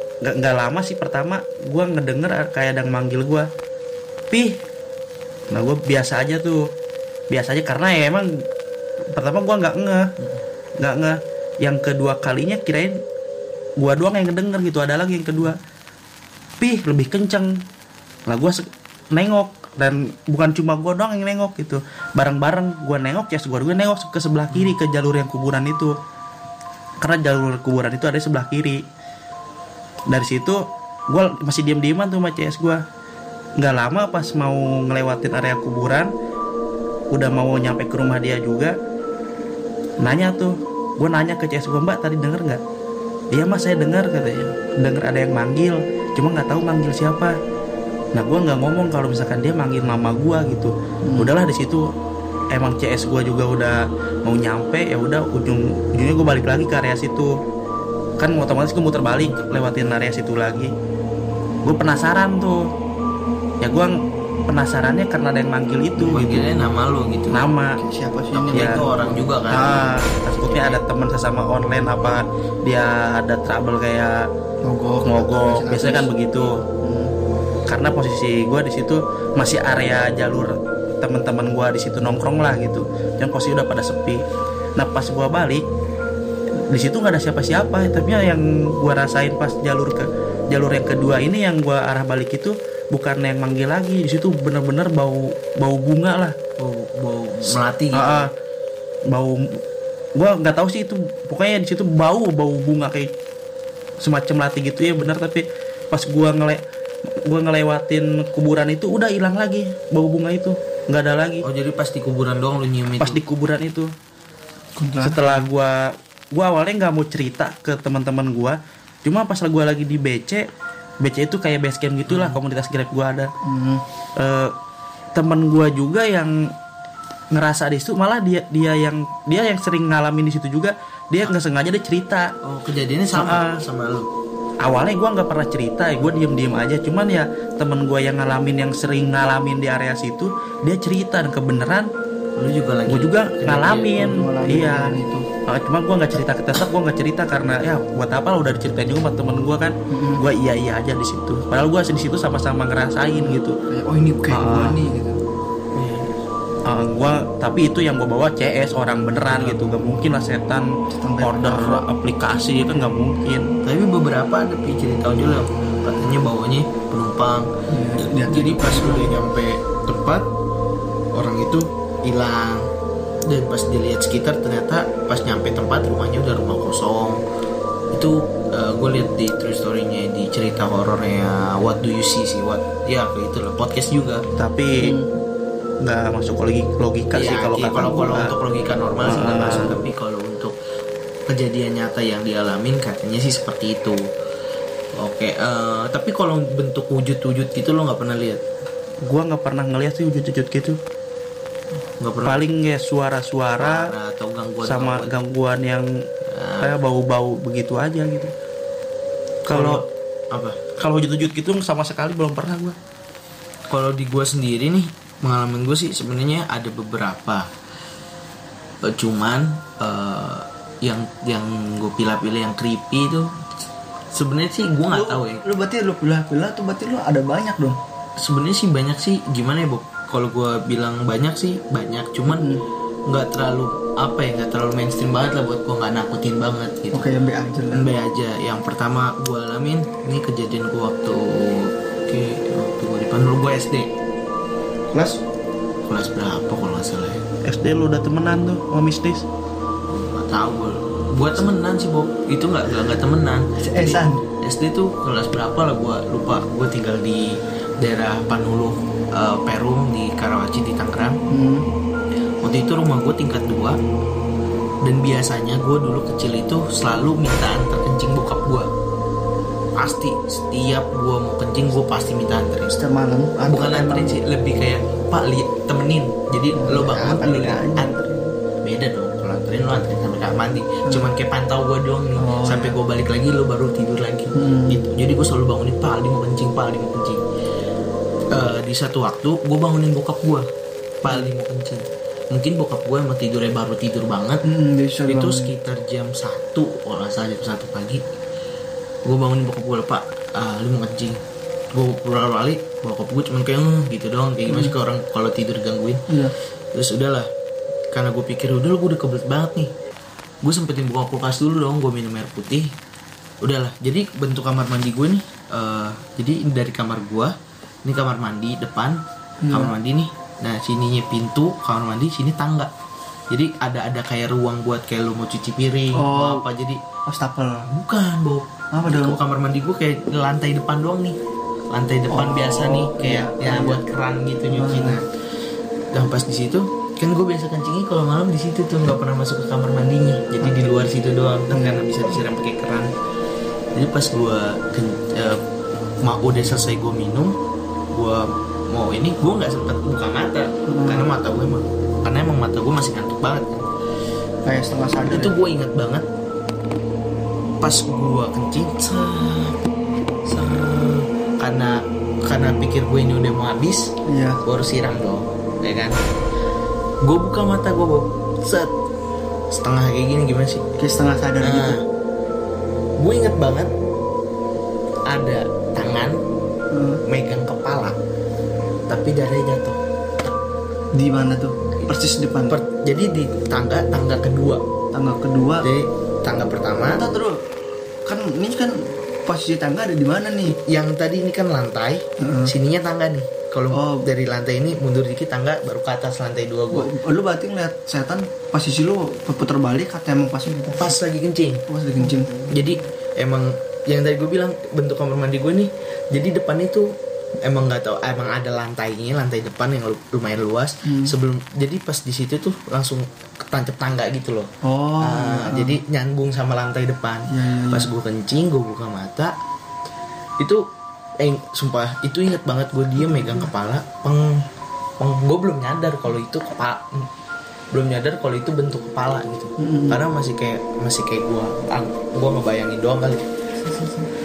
nggak nggak lama sih pertama gue ngedenger kayak ada yang manggil gue pih. Nah gue biasa aja tuh biasa aja karena ya emang pertama gue nggak ngeh nggak ngeh yang kedua kalinya kirain gue doang yang ngedenger gitu ada lagi yang kedua. Pih lebih kenceng. Lah gue nengok dan bukan cuma gue doang yang nengok gitu. Bareng-bareng gue nengok ya gue gue nengok ke sebelah kiri ke jalur yang kuburan itu. Karena jalur kuburan itu ada di sebelah kiri dari situ gue masih diam dieman tuh sama CS gue nggak lama pas mau ngelewatin area kuburan udah mau nyampe ke rumah dia juga nanya tuh gue nanya ke CS gue mbak tadi denger nggak? Iya mas saya dengar katanya. Dengar ada yang manggil cuma nggak tahu manggil siapa. Nah gue nggak ngomong kalau misalkan dia manggil nama gue gitu. Udahlah di situ emang CS gue juga udah mau nyampe ya udah ujung ujungnya gue balik lagi ke area situ kan otomatis gue muter balik lewatin area situ lagi gue penasaran tuh ya gue penasarannya karena ada yang manggil itu gitu. Manggilnya nama lu gitu. nama siapa sih ini Ya. itu orang juga kan. ah takutnya ada teman sesama online apa dia ada trouble kayak mogok mogok biasanya kan begitu Hmm. karena posisi gue di situ masih area jalur teman-teman gue di situ nongkrong lah gitu dan posisi udah pada sepi nah pas gue balik di situ nggak ada siapa-siapa tapi yang gue rasain pas jalur ke jalur yang kedua ini yang gue arah balik itu bukan yang manggil lagi di situ bener-bener bau bau bunga lah Bau, bau melati gitu. Ah. bau gua nggak tahu sih itu pokoknya di situ bau bau bunga kayak semacam lati gitu ya benar tapi pas gua ngele gua ngelewatin kuburan itu udah hilang lagi bau bunga itu nggak ada lagi Oh jadi pas di kuburan doang lu nyium itu. pas di kuburan itu Kuntilanak. setelah gua gua awalnya nggak mau cerita ke teman-teman gua cuma pas gua lagi di BC BC itu kayak base camp gitulah komunitas grab gue ada Hmm. Eh, temen gue juga yang ngerasa di situ malah dia dia yang dia yang sering ngalamin di situ juga dia nggak sengaja dia cerita Oh kejadiannya sama Ah. sama lu. awalnya gue nggak pernah cerita ya gue diem diem aja cuman ya temen gue yang ngalamin yang sering ngalamin di area situ dia cerita dan kebenaran Lu juga lagi. gue juga ngalamin ngalamin iya itu. Uh, cuma gue nggak cerita ke tetap gue nggak cerita karena ya buat apa lo udah diceritain juga sama temen gue kan gue iya iya aja di situ padahal gue di situ sama-sama ngerasain gitu Kayak, oh ini kayak Ah. gua nih gitu. Uh, gua tapi itu yang gue bawa CS orang beneran gitu gak mungkin lah setan order aplikasi kan nggak mungkin Tapi beberapa ada cerita juga katanya bawanya penumpang. Dia Jadi pas udah nyampe tempat orang itu hilang. Dan pas dilihat sekitar ternyata pas nyampe tempat rumahnya udah rumah kosong. Itu gue lihat di true story-nya di cerita horornya What Do You See sih What? Ya itu lah podcast juga. Tapi nggak masuk logi- logika sih Ya, kalau ki- kata kalau kalau untuk logika normal sih nggak Ah. masuk. Tapi kalau untuk kejadian nyata yang dialamin katanya sih seperti itu. Oke eh, tapi kalau bentuk wujud-wujud gitu lo nggak pernah lihat? Gua nggak pernah ngeliat sih wujud-wujud gitu nggak pernah. Paling ya suara-suara Suara atau gangguan sama gangguan. gangguan yang kayak bau-bau begitu aja gitu. Kalau apa? kalau wujud-wujud gitu sama sekali belum pernah gua. Kalau di gua sendiri nih pengalaman gue sih sebenarnya ada beberapa. Eh, cuman eh, yang yang gue pilih-pilih yang creepy itu sebenarnya sih gue nggak tahu ya. Lu berarti lu pilih-pilih tuh berarti lu ada banyak dong. sebenarnya sih banyak sih. Gimana ya Bob kalau gue bilang banyak sih banyak. Cuman nggak terlalu apa ya nggak terlalu mainstream banget lah buat gue nggak nakutin banget gitu. Oke, yang B aja lah. B aja. Yang pertama gue alamin ini kejadian gue waktu oke waktu gue di dulu gue SD Kelas kelas berapa kalau nggak salah ya? SD lu udah temenan tuh sama mistis nggak tahu gue buat temenan sih Bob. Itu nggak nggak nggak temenan. San. SD tuh kelas berapa lah gue lupa. Gue tinggal di daerah Panulu eh, Perum di Karawaci di Tangerang. Hmm. waktu itu rumah gue tingkat dua. Dan biasanya gue dulu kecil itu selalu minta antar kencing bokap gue pasti setiap gue mau kencing gue pasti minta anterin. Setiap malam. bukan anterin sih lebih kayak pak lihat temenin. Jadi lo bangun anterin lu anterin beda dong kalau anterin lo anterin sampai kamar mandi. Cuman kayak pantau gue doang nih. Oh, sampai gue balik lagi lo baru tidur lagi. Hmm. gitu. Jadi gue selalu bangunin pak Aldi mau kencing pak Aldi mau kencing di satu waktu gue bangunin bokap gue mau kencing mungkin bokap gue emang tidurnya baru tidur banget. Hmm, itu bangun. sekitar jam satu kalau salah jam satu pagi. Gue bangunin bokap gue pak ah, lu mau kencing? Gue beberapa kali bokap gue cuman kayak "Eh," gitu doang. Kayak gimana sih ke orang kalau tidur gangguin Iya. terus udahlah karena gue pikir udah lu gue udah kebelet banget nih. Gue sempetin buka kulkas dulu dong gue minum air putih. Udahlah jadi bentuk kamar mandi gue nih eh, jadi dari kamar gue ini kamar mandi depan kamar mandi nih. Nah sininya pintu kamar mandi sini tangga. Jadi ada ada kayak ruang buat kayak lu mau cuci piring mau Oh. apa. Jadi Wastafel. bukan Bob. Apa dong? kamar mandi gue kayak lantai depan doang nih. Lantai depan Oh, biasa nih kayak iya, ya buat keran gitu nyuci. Nah dan pas di situ kan gue biasa kencingnya kalau malam di situ tuh nggak pernah masuk ke kamar mandinya. Jadi di luar situ doang kan karena bisa disiram pakai keran jadi pas gue mau udah selesai gue minum gue mau ini gue nggak sempet buka mata. Karena mata gue emang karena emang mata gue masih ngantuk banget. Kan Kayak setengah sadar. itu gue inget banget. Pas gue kencing karena karena pikir gue ini udah mau habis Iya. gue harus siram dong ya kan? Gue buka mata gue set. Setengah kayak gini gimana sih? Kayak setengah sadar gitu. nah gue inget banget ada tangan Hmm. megang kepala tapi darahnya jatuh Di mana tuh? Persis depan. Per- jadi di tangga tangga kedua Tangga kedua. jadi tangga pertama terus. Kan ini kan posisi tangga ada di mana nih? yang tadi ini kan lantai, Heeh. sininya tangga nih. Kalau Oh. dari lantai ini mundur dikit tangga baru ke atas lantai dua gua. Oh, Lu berarti ngeliat setan posisi lu puter balik kata emang pas gitu. Pas lagi kencing. Pas lagi kencing. Jadi emang yang tadi gue bilang bentuk kamar mandi gue nih. Jadi depan itu emang nggak tahu emang ada lantainya lantai depan yang lu- lumayan luas Hmm. sebelum jadi pas di situ tuh langsung ketancap tangga gitu loh Oh. Nah, jadi nyambung sama lantai depan Iya, iya, iya. pas gue kencing gue buka mata itu eh sumpah itu inget banget gue dia megang kepala peng peng gue belum nyadar kalau itu kepala belum nyadar kalau itu bentuk kepala gitu karena masih kayak masih kayak gue gue ngebayangin doang kali